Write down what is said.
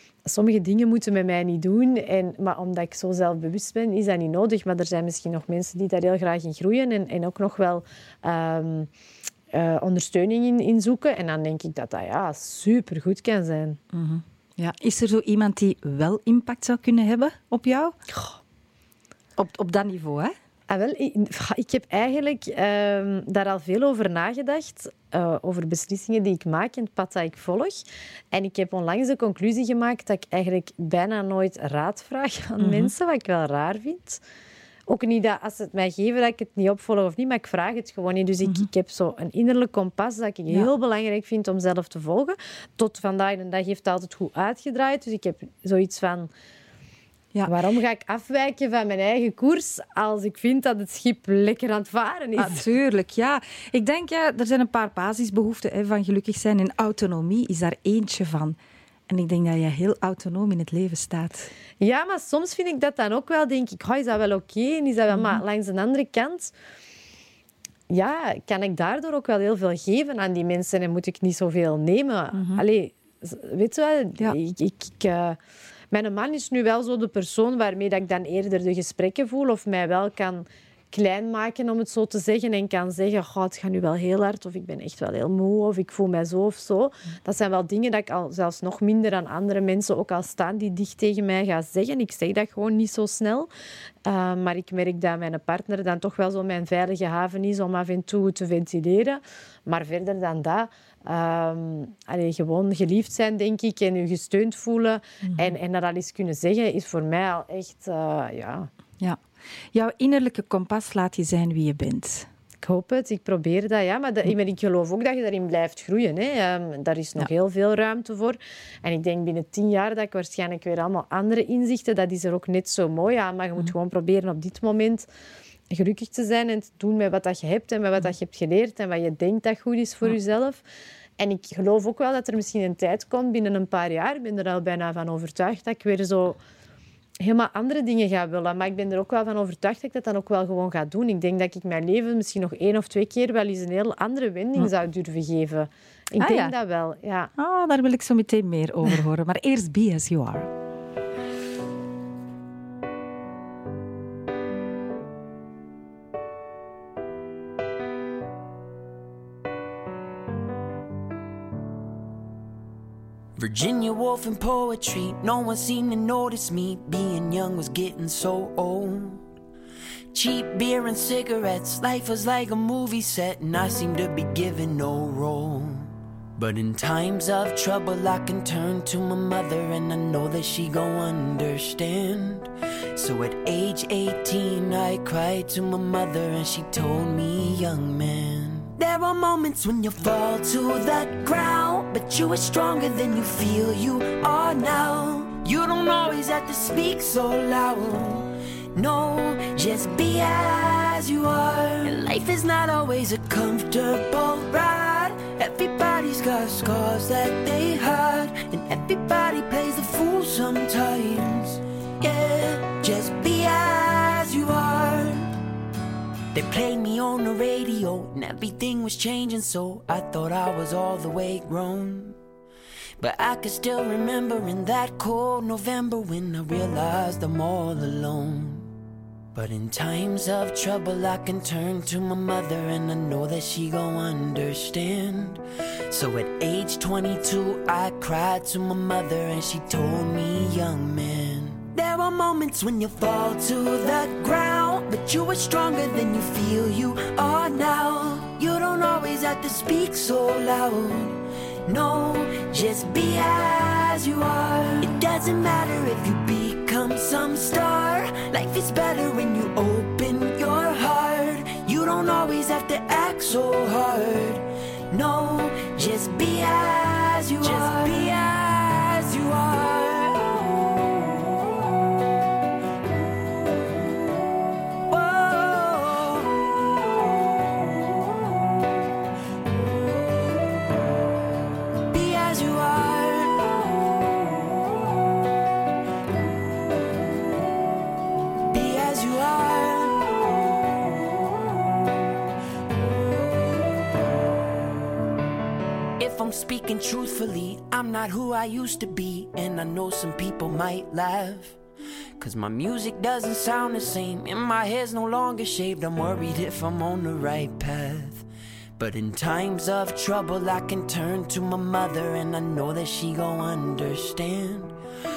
sommige dingen moeten met mij niet doen. En, maar omdat ik zo zelfbewust ben, is dat niet nodig. Maar er zijn misschien nog mensen die daar heel graag in groeien en, en ook nog wel ehm, eh, ondersteuning in, in zoeken. En dan denk ik dat dat ja, supergoed kan zijn. Ja. Is er zo iemand die wel impact zou kunnen hebben op jou? Op, op dat niveau, hè? Ah, wel, ik, ik heb eigenlijk ehm, daar al veel over nagedacht. eh, over beslissingen die ik maak en het pad dat ik volg. En ik heb onlangs de conclusie gemaakt dat ik eigenlijk bijna nooit raad vraag aan mensen, wat ik wel raar vind. ook niet dat als ze het mij geven, dat ik het niet opvolg of niet, maar ik vraag het gewoon niet. Dus ik, Mhm. ik heb zo een innerlijk kompas dat ik heel belangrijk vind om zelf te volgen. Tot vandaag de dag heeft het altijd goed uitgedraaid. Dus ik heb zoiets van... Ja. Waarom ga ik afwijken van mijn eigen koers als ik vind dat het schip lekker aan het varen is? Natuurlijk, ja. Ik denk, ja, er zijn een paar basisbehoeften hè, van gelukkig zijn. En autonomie is daar eentje van. En ik denk dat je heel autonoom in het leven staat. Ja, maar soms vind ik dat dan ook wel, denk ik, oh, is dat wel oké? En is dat wel, Mhm. maar langs de andere kant, ja, kan ik daardoor ook wel heel veel geven aan die mensen en moet ik niet zoveel nemen. Allee, z- weet je wel, Mhm. Ja. ik, ik, ik, eh, mijn man is nu wel zo de persoon waarmee dat ik dan eerder de gesprekken voel of mij wel kan klein maken, om het zo te zeggen, en kan zeggen, "Goh, het gaat nu wel heel hard, of ik ben echt wel heel moe, of ik voel mij zo of zo. Dat zijn wel dingen dat ik al zelfs nog minder aan andere mensen, ook al staan die dicht tegen mij, ga zeggen. Ik zeg dat gewoon niet zo snel. Uh, maar ik merk dat mijn partner dan toch wel zo mijn veilige haven is om af en toe te ventileren. Maar verder dan dat, um, allee, gewoon geliefd zijn, denk ik, en je gesteund voelen en, en dat al eens kunnen zeggen, is voor mij al echt, uh, ja... Ja. Jouw innerlijke kompas laat je zijn wie je bent. Ik hoop het, ik probeer dat. Ja, maar, dat, maar ik geloof ook dat je daarin blijft groeien. Hè. Um, daar is nog ja. heel veel ruimte voor. En ik denk binnen tien jaar dat ik waarschijnlijk weer allemaal andere inzichten... Dat is er ook net zo mooi aan. Maar je moet gewoon proberen op dit moment gelukkig te zijn en te doen met wat dat je hebt en met wat dat je hebt geleerd en wat je denkt dat goed is voor ja. jezelf. En ik geloof ook wel dat er misschien een tijd komt, binnen een paar jaar, ik ben er al bijna van overtuigd, dat ik weer zo helemaal andere dingen ga willen. Maar ik ben er ook wel van overtuigd dat ik dat dan ook wel gewoon ga doen. Ik denk dat ik mijn leven misschien nog één of twee keer wel eens een heel andere wending zou durven geven. Ik ah, denk ja. dat wel, ja. Oh, daar wil ik zo meteen meer over horen. Maar eerst Be As You Are. Virginia Woolf and poetry, no one seemed to notice me. Being young was getting so old. Cheap beer and cigarettes, life was like a movie set, and I seemed to be given no role. But in times of trouble, I can turn to my mother, and I know that she gon' understand. So at age 18, I cried to my mother, and she told me, young man. There are moments when you fall to the ground, but you are stronger than you feel you are now. You don't always have to speak so loud. No, just be as you are. And life is not always a comfortable ride. Everybody's got scars that they hide, and everybody plays the fool sometimes. Yeah, just played me on the radio and everything was changing, so I thought I was all the way grown. But I could still remember in that cold November when I realized I'm all alone. But in times of trouble, I can turn to my mother and I know that she gon' understand. So at age 22, I cried to my mother and she told me, young man. There are moments when you fall to the ground, but you are stronger than you feel you are now. You don't always have to speak so loud. No, just be as you are. It doesn't matter if you become some star. Life is better when you open your heart. You don't always have to act so hard. No, just be as you just are. Just be as you are. Truthfully. I'm not who I used to be, and I know some people might laugh. Cause my music doesn't sound the same, and my hair's no longer shaved. I'm worried if I'm on the right path. But in times of trouble, I can turn to my mother, and I know that she gon' understand.